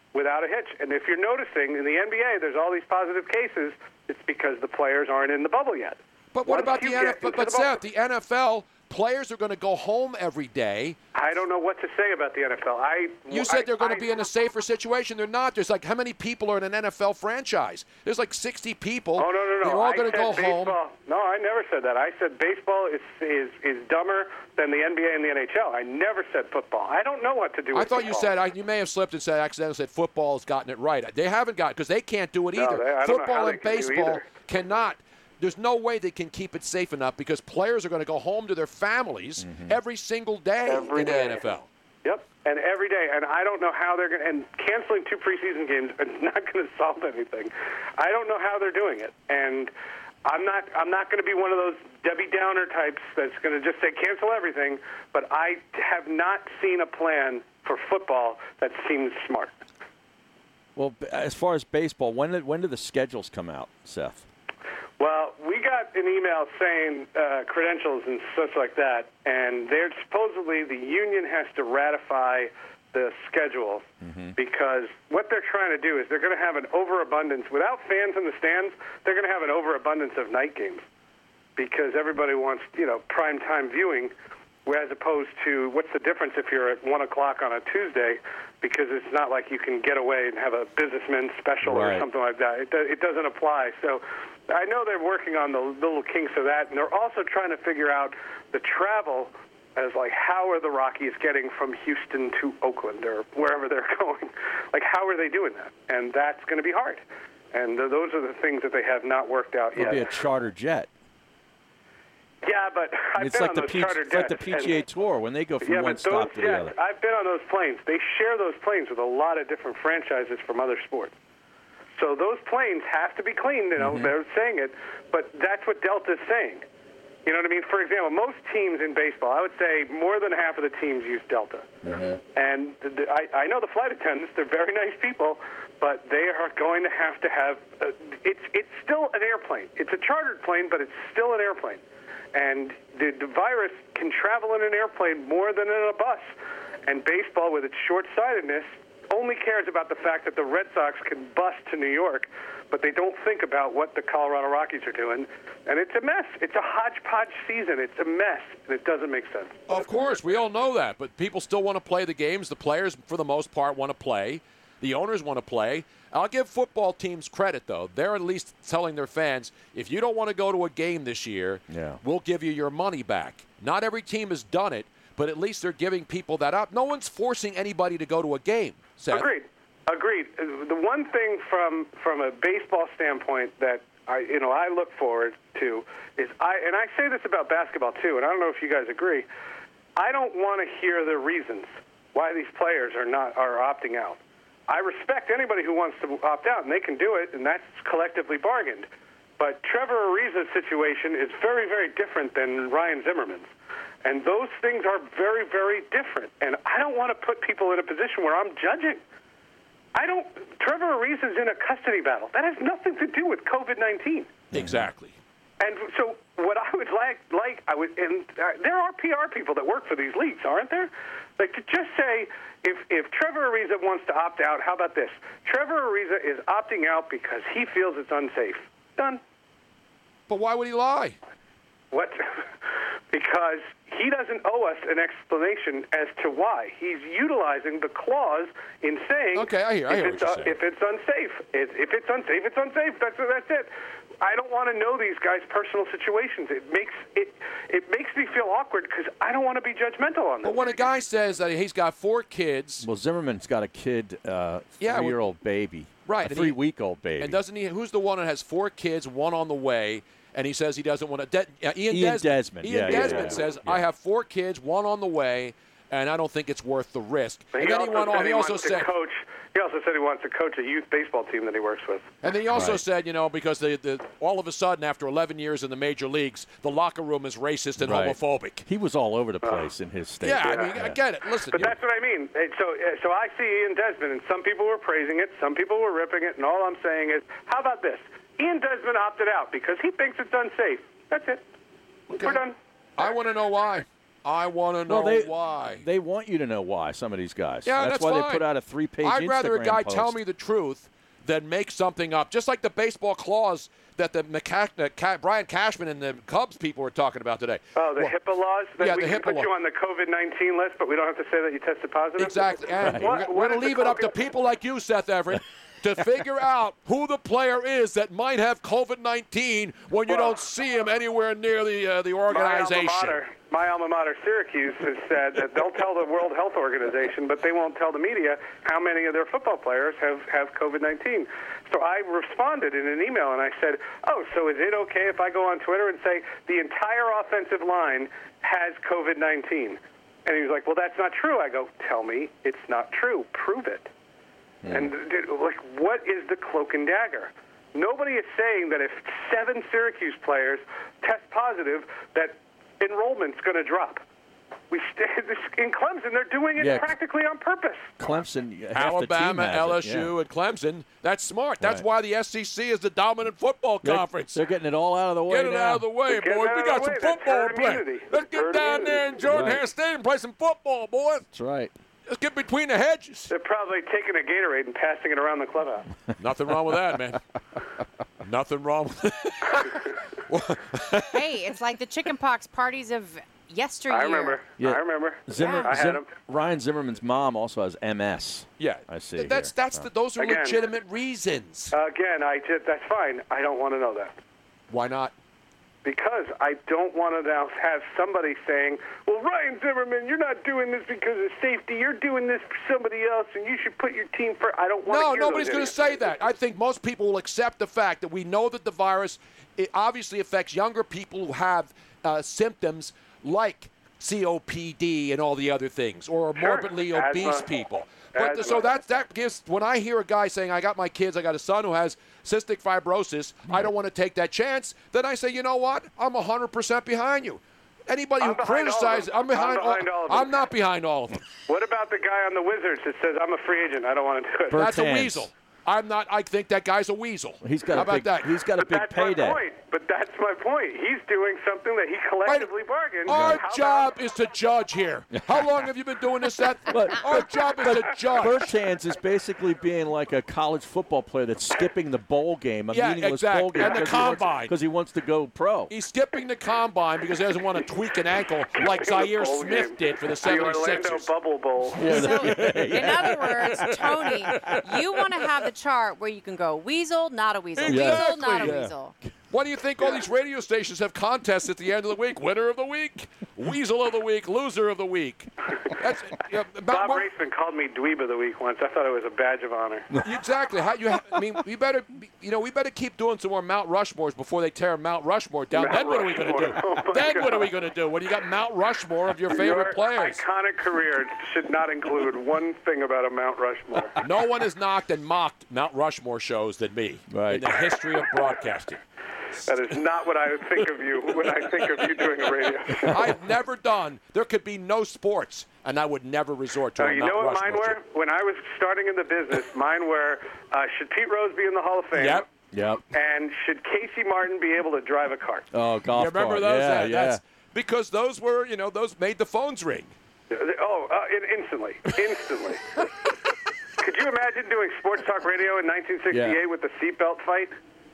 without a hitch. And if you're noticing in the NBA, there's all these positive cases, it's because the players aren't in the bubble yet. But what Once about the you NFL? get But, into but the bubble- Seth, the NFL players are going to go home every day. I don't know what to say about the NFL. I You I- said they're going I- to be in a safer situation. They're not. There's like how many people are in an NFL franchise? There's like 60 people. Oh no, no, no! They're all I going to said go baseball. home. No, I never said that. I said baseball is is is dumber than the NBA and the NHL. I never said football. I don't know what to do. I with thought you football. said I, you may have slipped and said accidentally said football has gotten it right. They haven't got because they can't do it No, either. they- I don't know how football they and can do baseball either. cannot. There's no way they can keep it safe enough because players are going to go home to their families every single day in the NFL. Yep, and every day, and I don't know how they're going. to And canceling two preseason games is not going to solve anything. I don't know how they're doing it, and I'm not. I'm not going to be one of those Debbie Downer types that's going to just say cancel everything. But I have not seen a plan for football that seems smart. Well, b- as far as baseball, when did, when do the schedules come out, Seth? Well, we got an email saying uh, credentials and such like that, and they're supposedly the union has to ratify the schedule because what they're trying to do is they're going to have an overabundance without fans in the stands. They're going to have an overabundance of night games because everybody wants you know prime time viewing, as opposed to what's the difference if you're at one o'clock on a Tuesday because it's not like you can get away and have a businessman special or Right. something like that. It, do, it doesn't apply. So I know they're working on the little kinks of that, and they're also trying to figure out the travel as like how are the Rockies getting from Houston to Oakland or wherever they're going? Like how are they doing that? And that's going to be hard. And th- those are the things that they have not worked out It'll yet. be a charter jet. Yeah, but I've it's been like on the, those P- charter it's like the jets, and- PGA Tour when they go from yeah, one but those stop to the jets, other. I've been on those planes. They share those planes with a lot of different franchises from other sports. So those planes have to be cleaned. You Mm-hmm. know, they're saying it, but that's what Delta's saying. You know what I mean? For example, most teams in baseball, I would say more than half of the teams use Delta. Mm-hmm. And th- th- I, I know the flight attendants; they're very nice people, but they are going to have to have. Uh, it's it's still an airplane. It's a chartered plane, but it's still an airplane. And the, the virus can travel in an airplane more than in a bus. And baseball, with its short-sightedness, only cares about the fact that the Red Sox can bust to New York, but they don't think about what the Colorado Rockies are doing. And it's a mess. It's a hodgepodge season. It's a mess, and it doesn't make sense. Of course, we all know that, but people still want to play the games. The players, for the most part, want to play. The owners want to play. I'll give football teams credit, though. They're at least telling their fans if you don't want to go to a game this year, Yeah. we'll give you your money back. Not every team has done it, but at least they're giving people that up. No one's forcing anybody to go to a game. Seth. Agreed. Agreed. Uh, The one thing from from a baseball standpoint that I you know I look forward to is I and I say this about basketball too, and I don't know if you guys agree. I don't want to hear the reasons why these players are not are opting out. I respect anybody who wants to opt out, and they can do it, and that's collectively bargained. But Trevor Ariza's situation is very, very different than Ryan Zimmerman's. And those things are very, very different. And I don't want to put people in a position where I'm judging. I don't. Trevor Ariza is in a custody battle. That has nothing to do with COVID 19. Exactly. And so, what I would like, like I would, and uh, there are PR people that work for these leagues, aren't there? Like to just say, if if Trevor Ariza wants to opt out, how about this? Trevor Ariza is opting out because he feels it's unsafe. Done. But why would he lie? What? because he doesn't owe us an explanation as to why. He's utilizing the clause in saying, Okay, I hear- I if hear it's, what you're uh, saying. if it's unsafe, if, if it's unsafe, it's unsafe. That's that's it. I don't want to know these guys' personal situations. It makes it it makes me feel awkward because I don't want to be judgmental on them. But when a guy says that he's got four kids, Well, Zimmerman's got a kid, uh, Yeah, well- three-year-old baby, Right, a and he- three-week-old baby. and doesn't he? Who's the one that has four kids, one on the way? And he says he doesn't want to. De- uh, Ian, Ian Desmond, Desmond, Ian yeah, yeah, Desmond yeah. says, "I have four kids, one on the way, and I don't think it's worth the risk." But and he then also he went said on. He also wants said, to coach. He also said he wants to coach a youth baseball team that he works with. And then he also Right. said, you know, because the, the all of a sudden after 11 years in the major leagues, the locker room is racist and Right. homophobic. He was all over the place in his state. Uh, Yeah, I mean, I get it. Listen, But you- that's what I mean. And So, uh, so I see Ian Desmond, and some people were praising it, some people were ripping it, and all I'm saying is, how about this? Ian Desmond opted out because he thinks it's unsafe. That's it. We're done. I want to know why. I want to know Well, they- why. They want you to know why some of these guys. Yeah, that's, that's, why fine. they put out a three-page. I'd rather a Instagram guy post. tell me the truth than make something up, just like the baseball clause that the McCa- the Ca- Brian Cashman and the Cubs people were talking about today. Oh, the Well, HIPAA laws that yeah, we the can put HIPAA you on the COVID-19 list, but we don't have to say that you tested positive. Exactly. What- And we're- what we're going is to the leave it up to people like you, Seth Everett, to figure out who the player is that might have COVID 19 when you don't see him anywhere near the, uh, the organization. My alma mater, my alma mater Syracuse, has said that they'll tell the World Health Organization, but they won't tell the media how many of their football players have, have COVID 19. So I responded in an email and I said, Oh, so is it okay if I go on Twitter and say the entire offensive line has COVID 19? And he was like, Well, that's not true. I go, Tell me it's not true. Prove it. And uh, dude, like, what is the cloak and dagger? Nobody is saying that if seven Syracuse players test positive, that enrollment's going to drop. We st- this, in Clemson, they're doing it Yeah. practically on purpose. Clemson, half the team Alabama, has it, LSU, yeah. and Clemson. That's smart. That's Right. why the SEC is the dominant football They're- conference. They're getting it all out of the way. Get it now. out of the way, boys. We got some football to play. Let's get down there and Jordan Right. Hare Stadium and play some football, boys. That's right. Let's get between the hedges. They're probably taking a Gatorade and passing it around the clubhouse. Nothing wrong with that, man. Nothing wrong with that. hey, it's like the chickenpox parties of yesteryear. I remember. I remember. Zimmer, I had Zim- him. Ryan Zimmerman's mom also has MS. Yeah, I see. Th- that's here. that's Wow. the, those are Again. legitimate reasons. Again, I did. That's fine. I don't want to know that. Why not? Because I don't want to now have somebody saying, well, Ryan Zimmerman, you're not doing this because of safety. You're doing this for somebody else, and you should put your team first. I don't want to No, hear nobody's going to say that. I think most people will accept the fact that we know that the virus it obviously affects younger people who have uh, symptoms like COPD and all the other things, or Sure. morbidly Asthma. obese people. But Asthma. so that that gives when I hear a guy saying, "I got my kids, I got a son who has cystic fibrosis, I don't want to take that chance," then I say, "You know what? I'm 100% behind you." Anybody who I'm behind all of them. criticizes, I'm I'm behind, behind all of them. I'm not behind all of them. What about the guy on the Wizards that says, I'm a free agent. I don't want to do it? That's a weasel. I'm not. I think that guy's a weasel. He's got How a about big- that? he's got a But big that's my payday. Point. But that's my point. He's doing something that he collectively bargained. Our How about- job is to judge here. How long have you been doing this, Seth? Our job is to judge. Bertans is basically being like a college football player that's skipping the bowl game, a Yeah, meaningless bowl exactly. game, And the combine. because he, wants to go pro. He's skipping the combine because he doesn't want to tweak an ankle like Zaire Smith did for the The Orlando 76ers. Bubble Bowl. Yeah, that- In other words, Tony, you want to have the chart where you can go weasel, not a weasel, weasel, not a Exactly. weasel. Why do you think all these radio stations have contests at the end of the week? Winner of the week, weasel of the week, loser of the week. That's yeah, about Bob Raceman called me Dweeb of the Week once. I thought it was a badge of honor. Exactly. How you? ha- I mean, we better. be- You know, we better keep doing some more Mount Rushmores before they tear Mount Rushmore down. Mount then what are we going to do? Rushmore. Oh, my then what are God. we going to do when you got Mount Rushmore of your Your favorite players? iconic career should not include one thing about a Mount Rushmore. No one has knocked and mocked Mount Rushmore shows than me in the history of broadcasting. That is not what I think of you when I think of you doing a radio. I've never done. There could be no sports, and I would never resort to. Uh, a you Mount know what mine Rushmore. were? When I was starting in the business, mine were uh, should Pete Rose be in the Hall of Fame? Yep. Yep. And should Casey Martin be able to drive a cart? Oh, golf You remember cart. those? Yeah, That- yeah. That's because those were, you know, those made the phones ring. Oh, uh, in- instantly. Instantly. Could you imagine doing sports talk radio in 1968 Yeah. with the seatbelt fight?